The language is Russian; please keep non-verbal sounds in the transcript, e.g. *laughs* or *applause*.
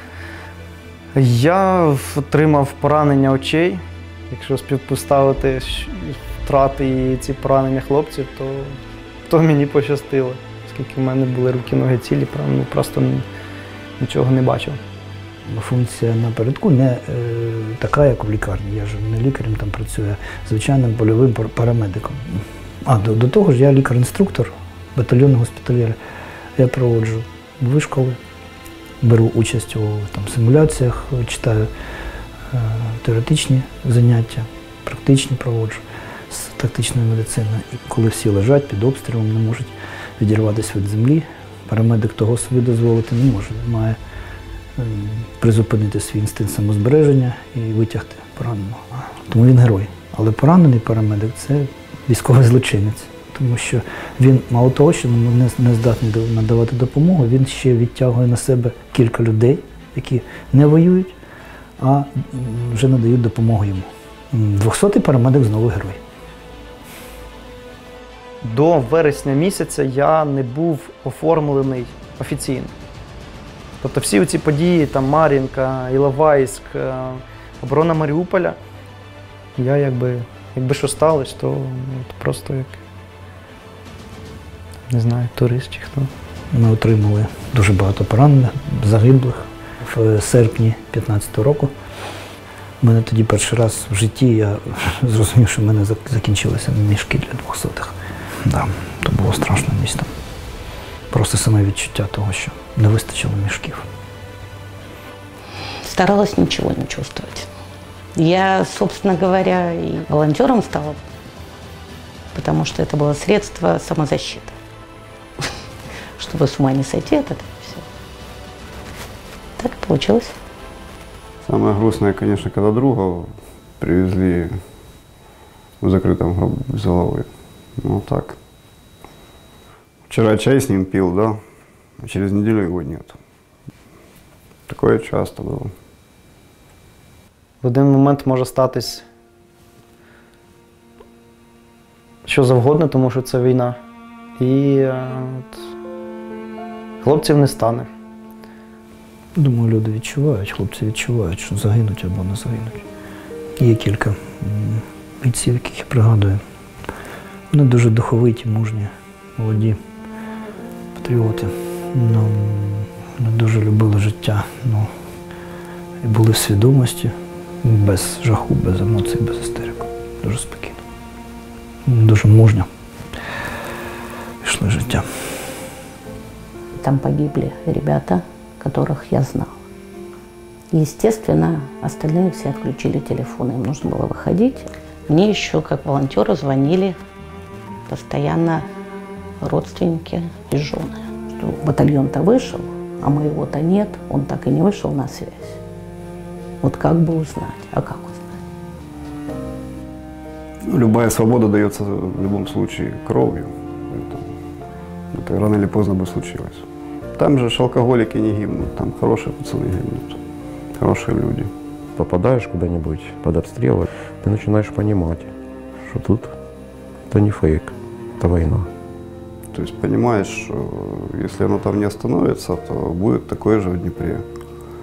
Я отримав поранення очей. Якщо співпоставити втрати і ці поранення хлопців, то, то мені пощастило, оскільки в мене були руки, ноги цілі, ну, просто нічого не бачив. Функція напередку не е, така, як в лікарні. Я ж не лікарем там працюю, а звичайним польовим парамедиком. А до, до того ж я лікар-інструктор батальйонного госпітальєра. Я проводжу вишколи, беру участь у там, симуляціях, читаю е, теоретичні заняття, практичні проводжу з тактичної медицини. І коли всі лежать під обстрілом, не можуть відірватися від землі, парамедик того собі дозволити не може. Має ем, призупинити свій інстинкт самозбереження і витягти пораненого. Тому він герой. Але поранений парамедик це військовий злочинець, тому що він мало того, що не, не здатний надавати допомогу, він ще відтягує на себе кілька людей, які не воюють, а вже надають допомогу йому. 200-й парамедик знову герой. До вересня місяця я не був оформлений офіційно. Тобто всі ці події, там Мар'їнка, Іловайськ, е, оборона Маріуполя, Я якби, якби що сталося, то от просто як не знаю, турист чи хто. Ми отримали дуже багато поранених, загиблих в серпні 2015 року. У мене тоді перший раз в житті я *laughs* зрозумів, що в мене закінчилися мішки для двохсотих. Да, то було страшне місто. Просто саме відчуття того, що не вистачило мішків. Старалась ничего не чувствовать. Я, собственно говоря, и волонтером стала, потому что это было средство самозащиты. *laughs* Чтобы с ума не сойти от этого все. Так и получилось. Самое грустное, конечно, когда друга привезли в закрытом гробу без головы. Ну так. Вчера чай с ним пил, да, а через неделю его нет. Такое часто было. В один момент може статись що завгодно, тому що це війна. І е, от, хлопців не стане. Думаю, люди відчувають, хлопці відчувають, що загинуть або не загинуть. Є кілька бійців, яких я пригадую. Вони дуже духовиті, мужні, молоді патріоти. Ну, вони дуже любили життя. Ну, і були в свідомості, без жаху, без емоцій, без істерик. Дуже спокійно, дуже мужньо. Пішло життя. Там погибли ребята, которых я знала. Естественно, остальные все отключили телефоны, им нужно было выходить. Мне еще как волонтеру звонили постоянно родственники и жены. Батальон-то вышел, а моего-то нет, он так и не вышел на связь. Вот как бы узнать, а как узнать? Любая свобода дается в любом случае кровью. Поэтому это рано или поздно бы случилось. Там же алкоголики не гибнут, там хорошие пацаны гибнут, хорошие люди. Попадаешь куда-нибудь под обстрел, ты начинаешь понимать, что тут это не фейк, это война. То есть понимаешь, что если оно там не остановится, то будет такое же в Днепре.